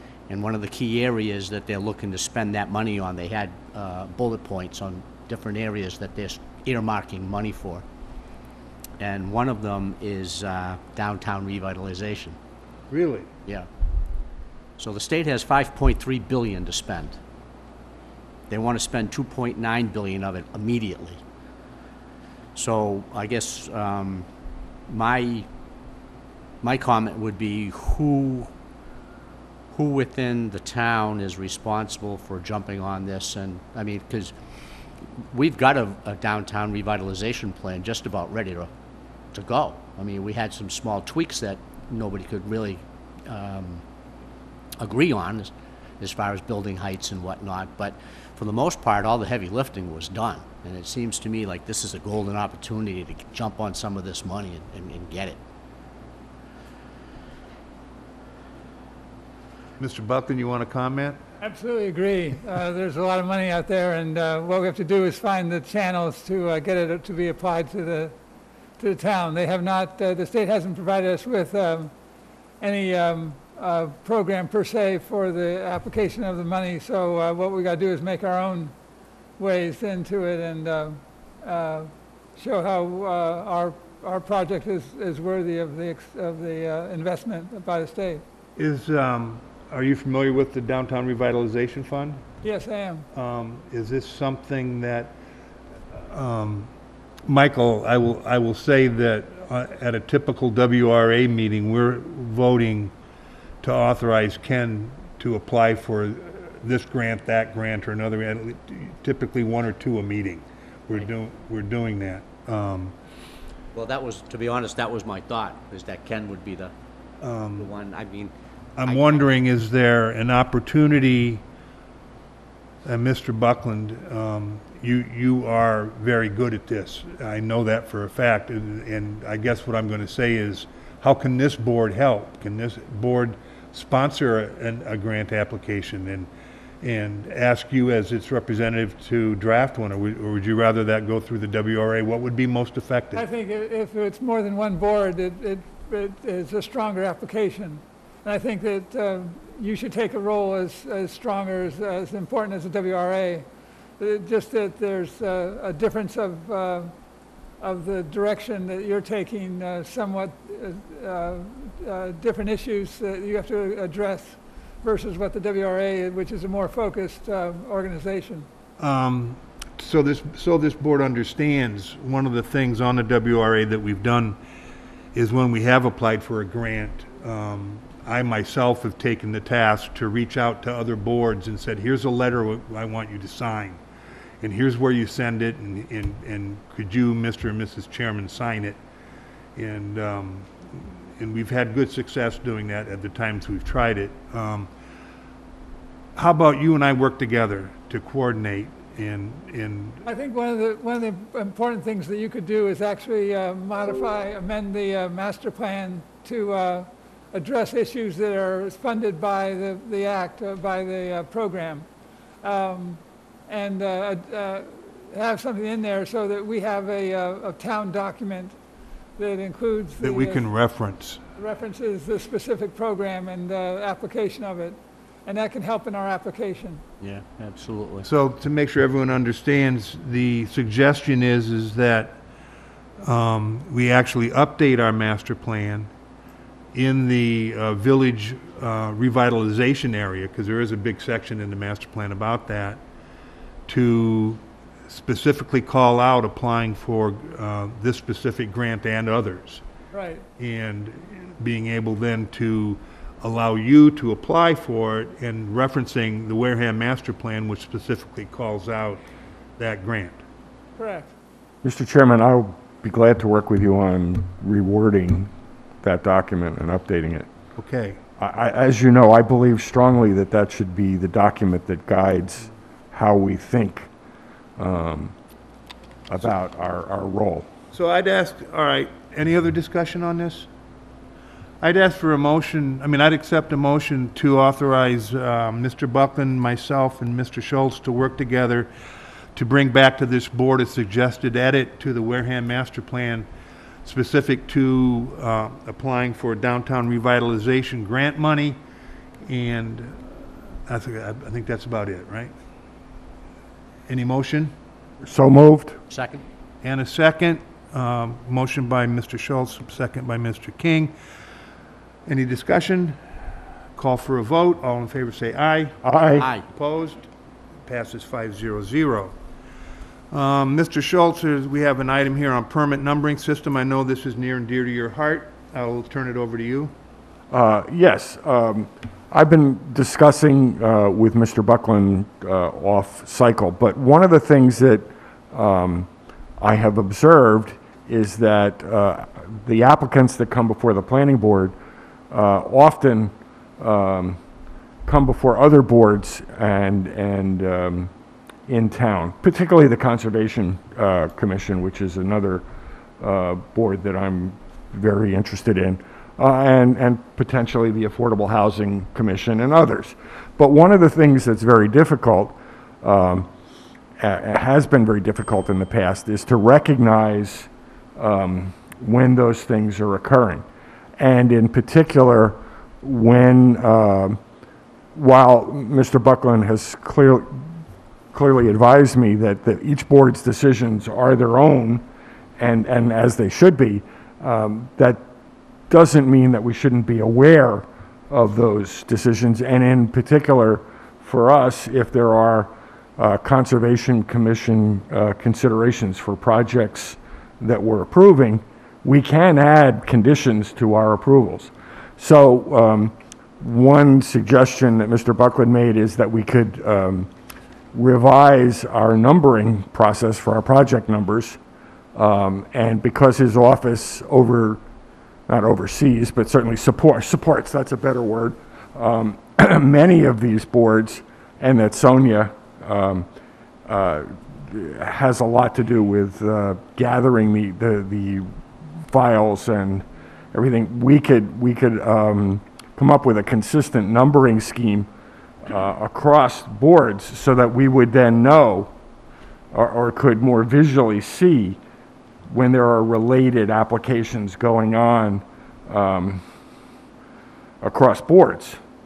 And one of the key areas that they're looking to spend that money on, they had uh, bullet points on different areas that they're earmarking money for. And one of them is uh, downtown revitalization. really? Yeah. So the state has 5.3 billion to spend. They want to spend 2.9 billion of it immediately. So I guess um, my, my comment would be who, who within the town is responsible for jumping on this? And, I mean, because we've got a, a downtown revitalization plan just about ready to, to go. I mean, we had some small tweaks that nobody could really um, agree on as, as far as building heights and whatnot, but for the most part, all the heavy lifting was done. And it seems to me like this is a golden opportunity to jump on some of this money and, and, and get it. Mr. Buckland, you want to comment? Absolutely agree. Uh, There's a lot of money out there, and uh, what we have to do is find the channels to uh, get it to be applied to the, to the town. They have not, uh, the state hasn't provided us with um, any um, uh, program per se for the application of the money, so uh, what we got to do is make our own ways into it and show how our, our project is, is worthy of the, of the investment by the state. Is, um, are you familiar with the Downtown Revitalization Fund? Yes, I am. Um, Is this something that um, Michael, I will, I will say that uh, at a typical WRA meeting, we're voting to authorize Ken to apply for this grant, that grant, or another, grant, typically one or two a meeting. We're doing, we're doing that. Um, Well, that was, to be honest, that was my thought, is that Ken would be the, the one, I mean, I'm wondering, is there an opportunity, and Mr. Buckland, um, you, you are very good at this. I know that for a fact, and and I guess what I'm going to say is, how can this board help? Can this board sponsor an- a grant application and, and ask you as its representative to draft one? Or would or would you rather that go through the WRA? What would be most effective? I think if it's more than one board, it, it, it is a stronger application. And I think that, um, you should take a role as, as strong or as, as important as the WRA. Uh, Just that there's uh, a difference of, uh, of the direction that you're taking, uh, somewhat, uh, uh, uh, different issues that you have to address versus what the WRA, which is a more focused, uh, organization. Um, So this, so this board understands, one of the things on the WRA that we've done is when we have applied for a grant, um, I myself have taken the task to reach out to other boards and said, here's a letter I want you to sign. And here's where you send it, and, and, and could you, Mr. and Mrs. Chairman, sign it? And, um, and we've had good success doing that at the times we've tried it. Um, how about you and I work together to coordinate and, and, I think one of the, one of the important things that you could do is actually uh, modify, amend the uh, master plan to uh, address issues that are funded by the, the act, uh, by the uh, program. Um, And uh, uh, have something in there so that we have a, uh, a town document that includes the. that we uh, can reference. References the specific program and uh, application of it. And that can help in our application. yeah, absolutely. So to make sure everyone understands, the suggestion is, is that um, we actually update our master plan in the uh, village uh, revitalization area, because there is a big section in the master plan about that, to specifically call out applying for uh, this specific grant and others. Right. and being able then to allow you to apply for it and referencing the Wareham Master Plan, which specifically calls out that grant. Correct. Mr. Chairman, I'll be glad to work with you on rewording that document and updating it. Okay. I- I, as you know, I believe strongly that that should be the document that guides how we think um, about our, our role. So I'd ask, all right, any other discussion on this? I'd ask for a motion, I mean, I'd accept a motion to authorize uh, Mr. Buckland, myself, and Mr. Schultz to work together to bring back to this board a suggested edit to the Wareham Master Plan specific to uh, applying for downtown revitalization grant money, and I think, I think that's about it, right? Any motion? So moved? Second? And a second, um, motion by Mr. Schultz, second by Mr. King. Any discussion? Call for a vote. All in favor say aye. Aye. Aye. Opposed? Passes five zero zero. Um, Mr. Schultz, we have an item here on permit numbering system. I know this is near and dear to your heart. I'll turn it over to you. Uh, Yes, um, I've been discussing uh, with Mr. Buckland uh, off-cycle, but one of the things that um, I have observed is that uh, the applicants that come before the planning board uh, often um, come before other boards and, and um, in town, particularly the Conservation uh, Commission, which is another uh, board that I'm very interested in, uh, and, and potentially the Affordable Housing Commission and others. But one of the things that's very difficult, um, has been very difficult in the past, is to recognize um, when those things are occurring. And in particular, when, um, while Mr. Buckland has clear, clearly advised me that, that each board's decisions are their own, and, and as they should be, um, that doesn't mean that we shouldn't be aware of those decisions, and in particular, for us, if there are uh, Conservation Commission uh, considerations for projects that we're approving, we can add conditions to our approvals. So um, one suggestion that Mr. Buckland made is that we could um, revise our numbering process for our project numbers. Um, And because his office over, not oversees, but certainly support, supports, that's a better word, um, many of these boards, and that Sonia um, uh, has a lot to do with uh, gathering the, the, the files and everything. We could, we could um, come up with a consistent numbering scheme uh, across boards so that we would then know or, or could more visually see when there are related applications going on um, across boards.